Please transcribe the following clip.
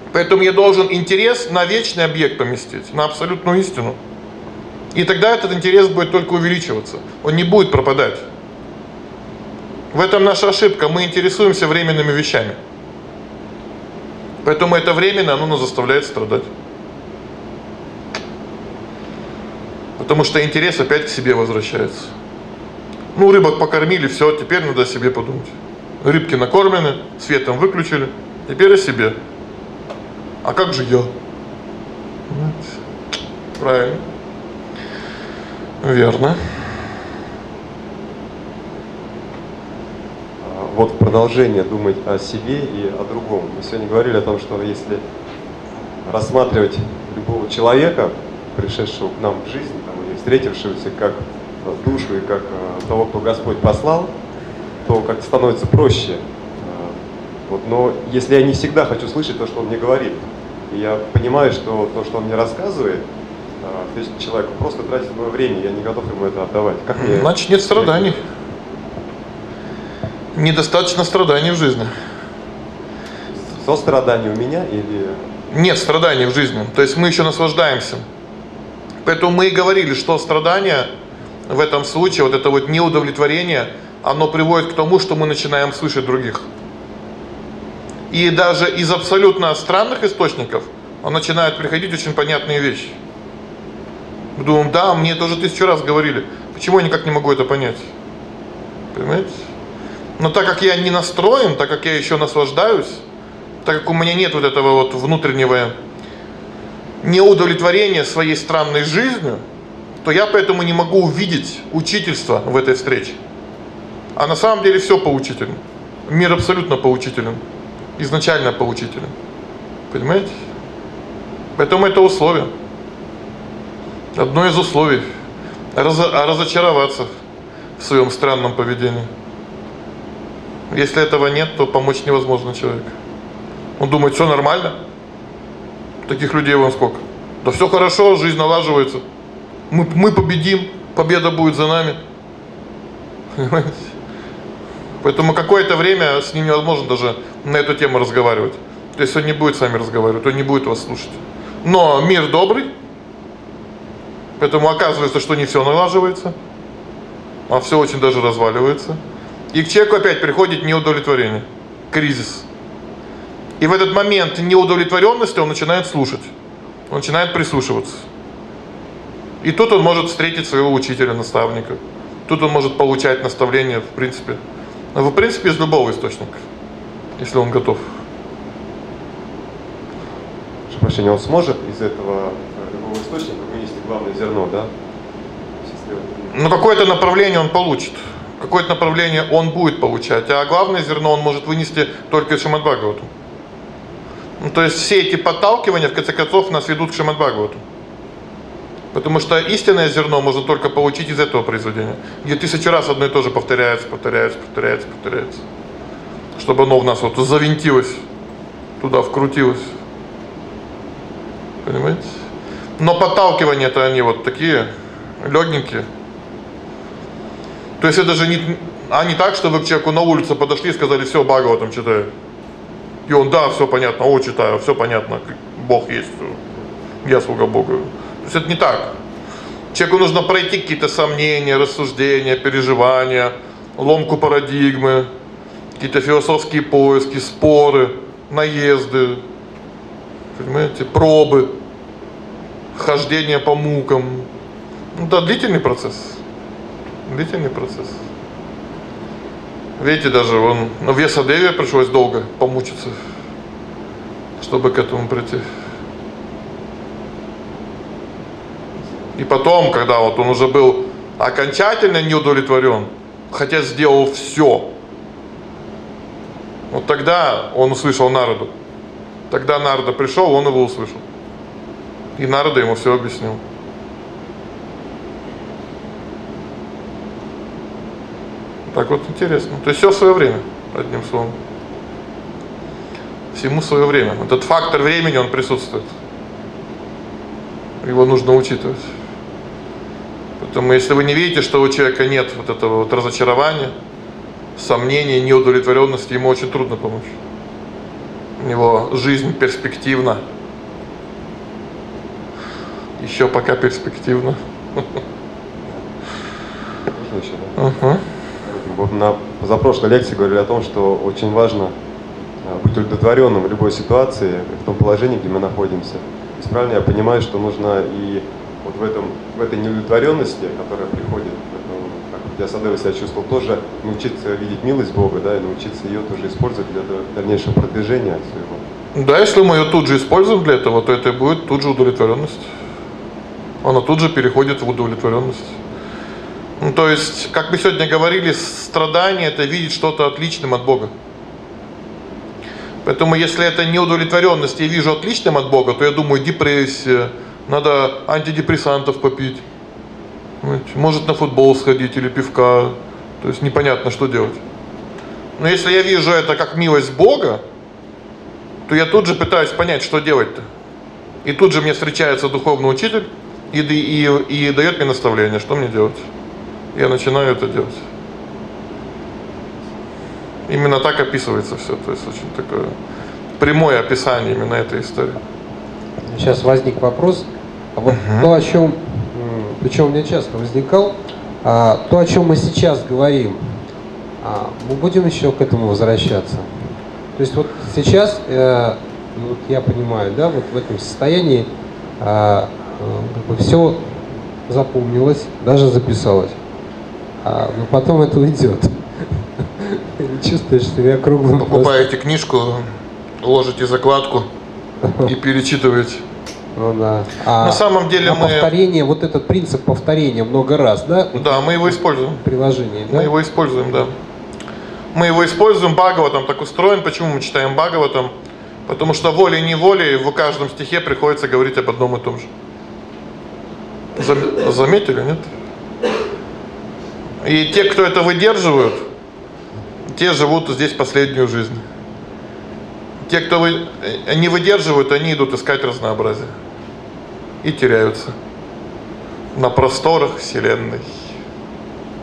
Поэтому я должен интерес на вечный объект поместить, на абсолютную истину. И тогда этот интерес будет только увеличиваться. Он не будет пропадать. В этом наша ошибка. Мы интересуемся временными вещами. Поэтому это временно, оно нас заставляет страдать. Потому что интерес опять к себе возвращается. Ну, рыбок покормили, все, теперь надо о себе подумать. Рыбки накормлены, светом выключили, теперь о себе. А как же я? Правильно. Верно. Вот продолжение думать о себе и о другом. Мы сегодня говорили о том, что если рассматривать любого человека, пришедшего к нам в жизнь, там, или встретившегося как душу и как э, того, кто Господь послал, то как становится проще. Э, вот, но если я не всегда хочу слышать то, что он мне говорит, и я понимаю, что то, что он мне рассказывает, э, то есть человек просто тратит мое время, я не готов ему это отдавать. Как мне Значит, нет страданий. Недостаточно страданий в жизни. Сострадание у меня или... Нет страданий в жизни. То есть мы еще наслаждаемся. Поэтому мы и говорили, что страдания в этом случае, вот это вот неудовлетворение, оно приводит к тому, что мы начинаем слышать других. И даже из абсолютно странных источников он начинает приходить очень понятные вещи. Мы думаем, да, мне тоже тысячу раз говорили. Почему я никак не могу это понять? Понимаете? Но так как я не настроен, так как я еще наслаждаюсь, так как у меня нет вот этого вот внутреннего неудовлетворения своей странной жизнью, то я поэтому не могу увидеть учительство в этой встрече. А на самом деле все поучительно. Мир абсолютно поучителен. Изначально поучителен. Понимаете? Поэтому это условие. Одно из условий. Раз, разочароваться в своем странном поведении. Если этого нет, то помочь невозможно человеку. Он думает, все нормально. Таких людей вам сколько? Да все хорошо, жизнь налаживается. Мы, мы победим, победа будет за нами. Понимаете? Поэтому какое-то время с ним невозможно даже на эту тему разговаривать. То есть он не будет с вами разговаривать, он не будет вас слушать. Но мир добрый, поэтому оказывается, что не все налаживается, а все очень даже разваливается. И к человеку опять приходит неудовлетворение, кризис. И в этот момент неудовлетворенности он начинает слушать, он начинает прислушиваться. И тут он может встретить своего учителя, наставника. Тут он может получать наставления, в принципе, в принципе, из любого источника, если он готов. Прошу прощения, он сможет из этого э, любого источника вынести главное зерно, да? Ну, какое-то направление он получит. Какое-то направление он будет получать. А главное зерно он может вынести только из Шимадбхагавату. Ну, то есть все эти подталкивания, в конце концов, нас ведут к Шимадбхагавату. Потому что истинное зерно можно только получить из этого произведения, где тысячу раз одно и то же повторяется, повторяется, повторяется, повторяется. Чтобы оно в нас вот завинтилось, туда вкрутилось. Понимаете? Но подталкивания-то они вот такие, легенькие. То есть это же не, а не так, что вы к человеку на улице подошли и сказали, все, Бхагава там читаю. И он, да, все понятно, о, читаю, все понятно, Бог есть, я слуга Бога. То есть это не так. Человеку нужно пройти какие-то сомнения, рассуждения, переживания, ломку парадигмы, какие-то философские поиски, споры, наезды, понимаете, пробы, хождение по мукам. Ну, да, длительный процесс. Длительный процесс. Видите, даже он на Весадеве пришлось долго помучиться, чтобы к этому прийти. И потом, когда вот он уже был окончательно неудовлетворен, хотя сделал все, вот тогда он услышал народу. Тогда Нарда пришел, он его услышал. И Нарда ему все объяснил. Так вот интересно. То есть все в свое время, одним словом. Всему свое время. Этот фактор времени, он присутствует. Его нужно учитывать. Поэтому если вы не видите, что у человека нет вот этого вот разочарования, сомнений, неудовлетворенности, ему очень трудно помочь. У него жизнь перспективна. Еще пока перспективна. Угу. Вот на позапрошлой лекции говорили о том, что очень важно а, быть удовлетворенным в любой ситуации, в том положении, где мы находимся. Есть правильно я понимаю, что нужно и вот в, этом, в этой неудовлетворенности, которая приходит, как я Садева себя чувствовал, тоже научиться видеть милость Бога, да, и научиться ее тоже использовать для дальнейшего продвижения своего. Да, если мы ее тут же используем для этого, то это будет тут же удовлетворенность. Она тут же переходит в удовлетворенность. Ну, то есть, как мы сегодня говорили, страдание – это видеть что-то отличным от Бога. Поэтому, если это неудовлетворенность я вижу отличным от Бога, то я думаю, депрессия, надо антидепрессантов попить, может на футбол сходить или пивка, то есть непонятно, что делать. Но если я вижу это как милость Бога, то я тут же пытаюсь понять, что делать-то. И тут же мне встречается духовный учитель и, и, и дает мне наставление, что мне делать. Я начинаю это делать. Именно так описывается все, то есть очень такое прямое описание именно этой истории. Сейчас возник вопрос, а вот угу. то, о чем, причем у меня часто возникал, а, то, о чем мы сейчас говорим, а, мы будем еще к этому возвращаться. То есть вот сейчас, э, вот я понимаю, да, вот в этом состоянии а, э, как бы все запомнилось, даже записалось, а, но потом это уйдет. Чувствуешь себя круглым. Покупаете книжку, ложите закладку и перечитываете. Ну да. А На самом деле мы... повторение, вот этот принцип повторения много раз, да? Да, мы его используем. Приложение, да? Мы его используем, да. Мы его используем, Бхагаватам так устроен. Почему мы читаем Бхагаватам? Потому что волей-неволей в каждом стихе приходится говорить об одном и том же. Заметили, нет? И те, кто это выдерживают, те живут здесь последнюю жизнь. Те, кто вы, э, не выдерживают, они идут искать разнообразие. И теряются на просторах Вселенной.